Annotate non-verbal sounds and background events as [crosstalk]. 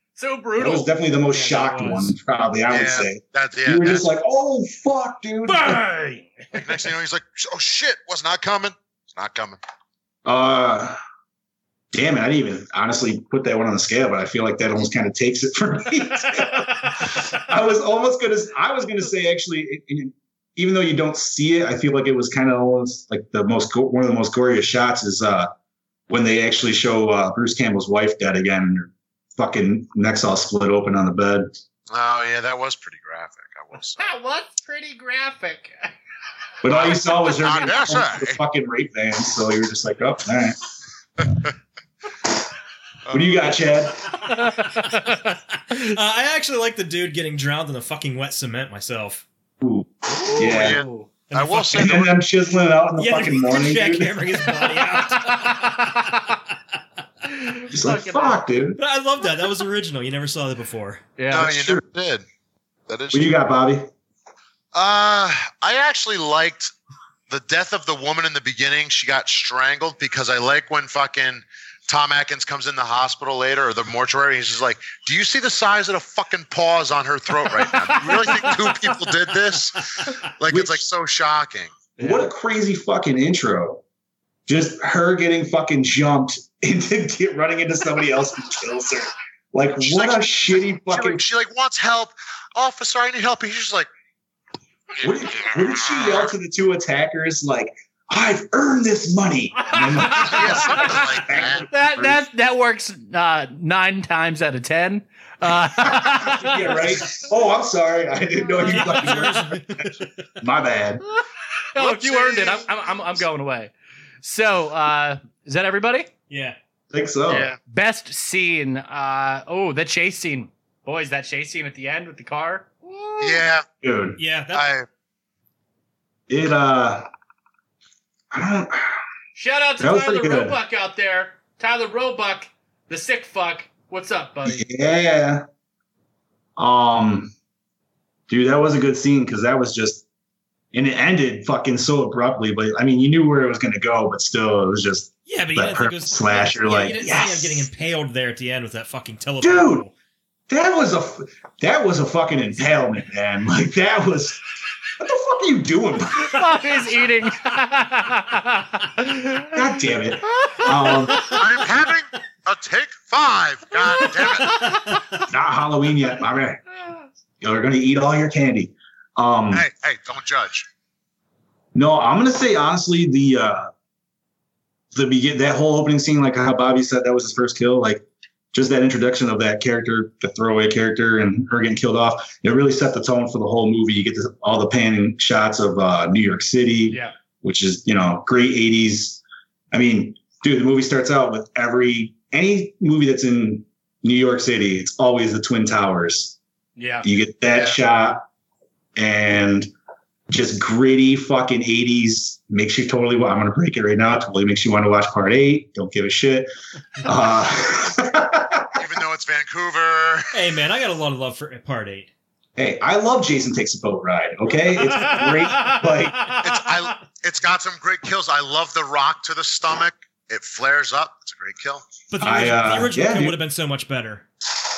So that was brutal. definitely the most Yeah, that shocked was. one. Probably, [laughs] I would Yeah. say. That's you yeah. were that's- just like, oh fuck, dude. Bang! like, next thing you know, he's like, "Oh shit, was not coming. It's not coming." [laughs] Uh, damn it! I didn't even honestly put that one on the scale, but I feel like that almost kind of takes it for me. [laughs] [laughs] I was almost gonna. I was gonna say actually, it- it- even though you don't see it, I feel like it was kind of almost like the most go- one of the most goriest shots is uh when they actually show uh, Bruce Campbell's wife dead again and her fucking neck's all split open on the bed. Oh yeah, that was pretty graphic. I will say. That was pretty graphic. But all you saw was her Ah, that's the fucking rape van, so you were just like, oh, all right. What do you got, Chad? Uh, I actually like the dude getting drowned in the fucking wet cement myself. Ooh. Oh, Yeah. And the fucking- and then I'm chiseling out in the [laughs] [laughs] yeah, fucking morning. Jack dude. hammering his body out. Just like, fuck, dude. But I love that. That was original. You never saw that before. Yeah, no, you never did. That is What you got, Bobby? Uh, I actually liked the death of the woman in the beginning. She got strangled because I like when fucking Tom Atkins comes in the hospital later or the mortuary. He's just like, "Do you see the size of the fucking paws on her throat right now? Do you really think two people did this? Like, it's like so shocking." What a crazy fucking intro. Just her getting fucking jumped [laughs] into get, running into somebody else who kills her. Like what a shitty She fucking. like, she like wants help, officer. I need help. He's just like, [laughs] What did, what did she yell to the two attackers? Like, I've earned this money. And then- [laughs] yeah, something like that. That that that works uh, nine times out of ten. Uh, yeah, [laughs] right. Oh, I'm sorry. I didn't know you. Fucking My bad. no, if you earned it, I'm, I'm, I'm, I'm going away. So, uh, is that everybody? Yeah. I think so. Yeah. Best scene. Uh, oh, the chase scene. Boys, that chase scene at the end with the car. Yeah, Dude, Yeah. That, I it uh, I don't. Shout out to That was Tyler pretty good. Roebuck out there. Tyler Roebuck, the sick fuck. What's up, [laughs] buddy? Yeah. Um, dude, that was a good scene because that was just, and it ended fucking so abruptly. But I mean, you knew where it was going to go, but still, it was just, yeah, but you That didn't think it was perfect slasher, yeah, like, you didn't yes. see him getting impaled there at the end with that fucking telephone. Dude! pole. that was a, f- that was a fucking impalement, man. [laughs] Like that was, what the fuck are you doing? bro? Bob is [laughs] eating. [laughs] God damn it. Um, I'm having a take five. God damn it! not Halloween yet, my man. You're going to eat all your candy. Um, Hey, hey, don't judge. No, I'm gonna say honestly, the uh the begin that whole opening scene, like how Bobby said that was his first kill, like just that introduction of that character, the throwaway character, and her getting killed off, it really set the tone for the whole movie. You get this, all the panning shots of uh, New York City, Yeah. which is you know great '80s. I mean, dude, the movie starts out with every any movie that's in New York City, it's always the Twin Towers Yeah. you get that Yeah. shot and just gritty fucking 80s makes you totally wa- i'm gonna break it right now totally makes you want to watch part eight don't give [laughs] a shit uh, [laughs] Even though it's Vancouver. Hey man, I got a lot of love for part eight. hey i love jason takes a boat ride okay it's [laughs] [laughs] great like It's I. It's got some great kills. I love the rock to the stomach. It flares up. It's a great kill. But the I, original, uh, the original yeah, kill dude. would have been so much better.